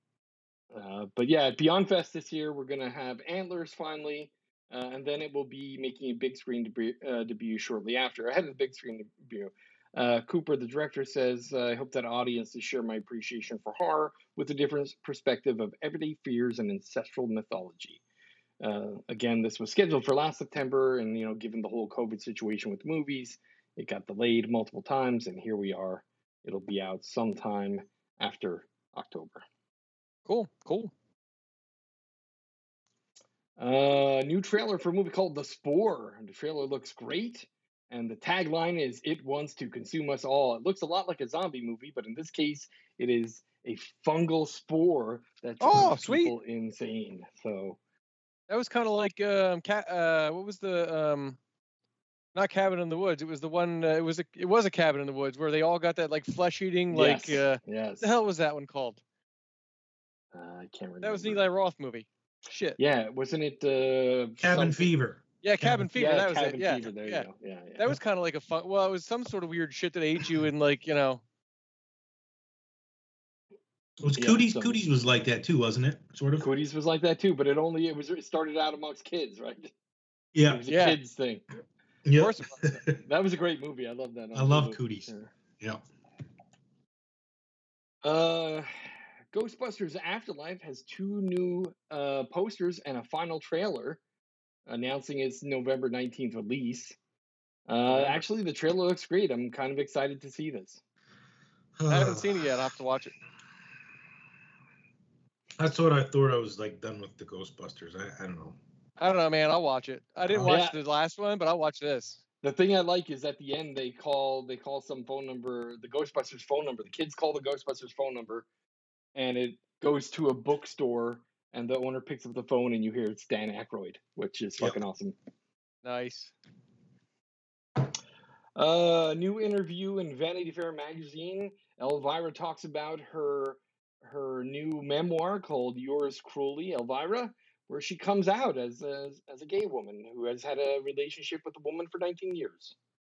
Uh, but yeah, at Beyond Fest this year, we're gonna have Antlers finally, uh, and then it will be making a big screen debut, uh, debut shortly after. Ahead of the big screen debut, uh, Cooper, the director, says, uh, "I hope that audiences share my appreciation for horror with a different perspective of everyday fears and ancestral mythology." Uh, again, this was scheduled for last September, and you know, given the whole COVID situation with movies, it got delayed multiple times, and here we are. It'll be out sometime after October. Cool. Cool. Uh, new trailer for a movie called The Spore. The trailer looks great, and the tagline is "It wants to consume us all." It looks a lot like a zombie movie, but in this case, it is a fungal spore that's turns Oh, sweet. people insane. So That was kind of like um, cat. Uh, what was the um, not cabin in the woods? It was the one. Uh, it was a. It was a cabin in the woods where they all got that like flesh eating. Like yes, uh, yes, what the hell was that one called? Uh, I can't remember. That was an Eli Roth movie. Shit. Yeah, wasn't it? Uh, Cabin something- Fever. Yeah, Cabin- Cabin Fever. Yeah, that was Cabin it. Yeah. Fever. There yeah. you go. Yeah, yeah. That was kind of like a fun. Well, it was some sort of weird shit that ate you and like you know. Was Yeah, Cooties? some- Cooties was like that too, wasn't it? Sort of. Cooties was like that too, but it only it was it started out amongst kids, right? Yeah, It Yeah. was a Yeah. kids thing. Yep. course it That was a great movie. I love that. I love Hulu. Cooties. Yeah. yeah. Uh, Ghostbusters Afterlife has two new uh, posters and a final trailer announcing its November 19th release. Uh, actually, the trailer looks great. I'm kind of excited to see this. I haven't seen it yet. I'll have to watch it. That's what I thought. I was like done with the Ghostbusters. I, I don't know. I don't know, man. I'll watch it. I didn't watch yeah. the last one, but I'll watch this. the thing I like is at the end they call they call some phone number, the Ghostbusters phone number. The kids call the Ghostbusters phone number, and it goes to a bookstore, and the owner picks up the phone, and you hear it's Dan Aykroyd, which is Yep. fucking awesome. Nice. Uh, new interview in Vanity Fair magazine. Elvira talks about her her new memoir called Yours Cruelly, Elvira, where she comes out as a, as a gay woman who has had a relationship with a woman for 19 years.